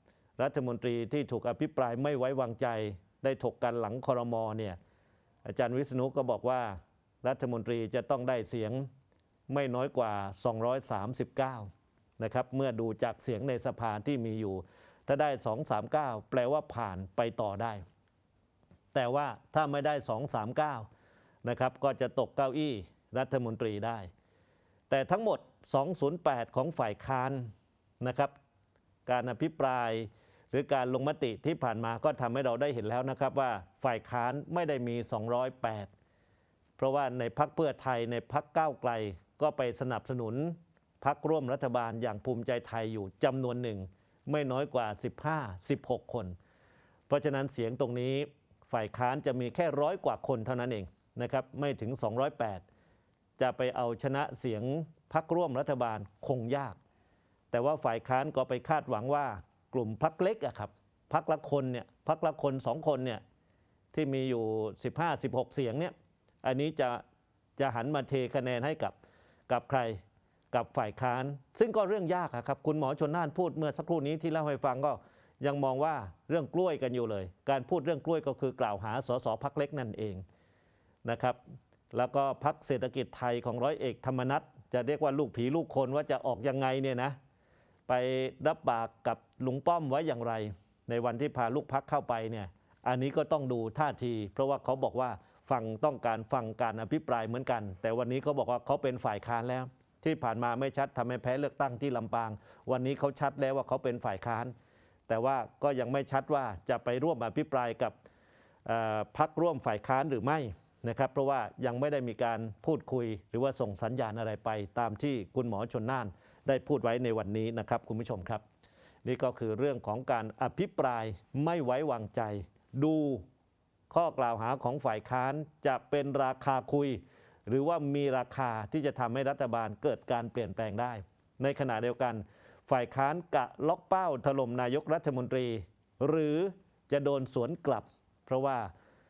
รัฐมนตรีที่ถูกอภิปรายไม่ไว้วางใจ ได้ถกกันหลังคอรมอเนี่ยอาจารย์วิษณุก็บอกว่ารัฐมนตรีจะต้องได้เสียงไม่น้อยกว่า 239 นะครับ เมื่อดูจากเสียงในสภาที่มีอยู่ ถ้าได้ 239 แปลว่าผ่านไปต่อได้ แต่ว่าถ้าไม่ได้ 239 นะครับ ก็จะตกเก้าอี้รัฐมนตรีได้ แต่ทั้งหมด 208 ของฝ่ายค้านนะครับ การอภิปรายหรือการลงมติที่ผ่านมาก็ทำให้เราได้เห็นแล้วนะครับว่าฝ่ายค้านไม่ได้มี 208 เพราะว่าในพักเพื่อไทยในพักก้าวไกลก็ไปสนับสนุนพักร่วมรัฐบาลอย่างภูมิใจไทยอยู่จำนวนหนึ่ง ไม่น้อยกว่า 15-16 คน เพราะฉะนั้นเสียงตรงนี้ฝ่ายค้านจะมีแค่ร้อยกว่าคนเท่านั้นเองนะครับไม่ถึง 208 จะไปเอาชนะเสียงพักร่วมรัฐบาลคงยาก แต่ว่าฝ่ายค้านก็ไปคาดหวังว่ากลุ่มพักเล็กอะครับพักละคนเนี่ยพักละคนสองคนเนี่ยที่มีอยู่ 15-16 เสียงเนี่ยอันนี้จะจะหันมาเทคะแนนให้กับกับใครกับฝ่ายค้าน ซึ่งก็เรื่องยากครับคุณหมอชนน่านพูดเมื่อสักครู่นี้ที่เล่าให้ฟังก็ยังมองว่าเรื่องกล้วยกันอยู่เลย การพูดเรื่องกล้วยก็คือกล่าวหาสสพักเล็กนั่นเองนะครับ แล้วก็พักเศรษฐกิจไทยของร้อยเอกธรรมนัฐจะเรียกว่าลูกผีลูกคนว่าจะออกยังไงเนี่ยนะไปรับปากกับลุงป้อมไว้อย่างไร ในวันที่พาลูกพักเข้าไปเนี่ยอันนี้ก็ต้องดูท่าที เพราะว่าเขาบอกว่าฟังต้องการฟังการอภิปรายเหมือนกัน แต่วันนี้เขาบอกว่าเขาเป็นฝ่ายค้านแล้ว ที่ผ่านมาไม่ชัดทำให้แพ้เลือกตั้งที่ลำปาง วันนี้เขาชัดแล้วว่าเขาเป็นฝ่ายค้าน แต่ว่าก็ยังไม่ชัดว่าจะไปร่วมอภิปรายกับพักร่วมฝ่ายค้านหรือไม่ นะครับเพราะว่ายังไม่ได้มีการพูดคุย หรือว่าส่งสัญญาณอะไรไป ตามที่คุณหมอชนน่านได้พูดไว้ในวันนี้นะครับคุณผู้ชมครับ นี่ก็คือเรื่องของการอภิปรายไม่ไว้วางใจ ดูข้อกล่าวหาของฝ่ายค้านจะเป็นราคาคุย หรือว่ามีราคาที่จะทำให้รัฐบาลเกิดการเปลี่ยนแปลงได้ ในขณะเดียวกัน ฝ่ายค้านกะล็อกเป้าถล่มนายกรัฐมนตรี หรือจะโดนสวนกลับ เพราะว่า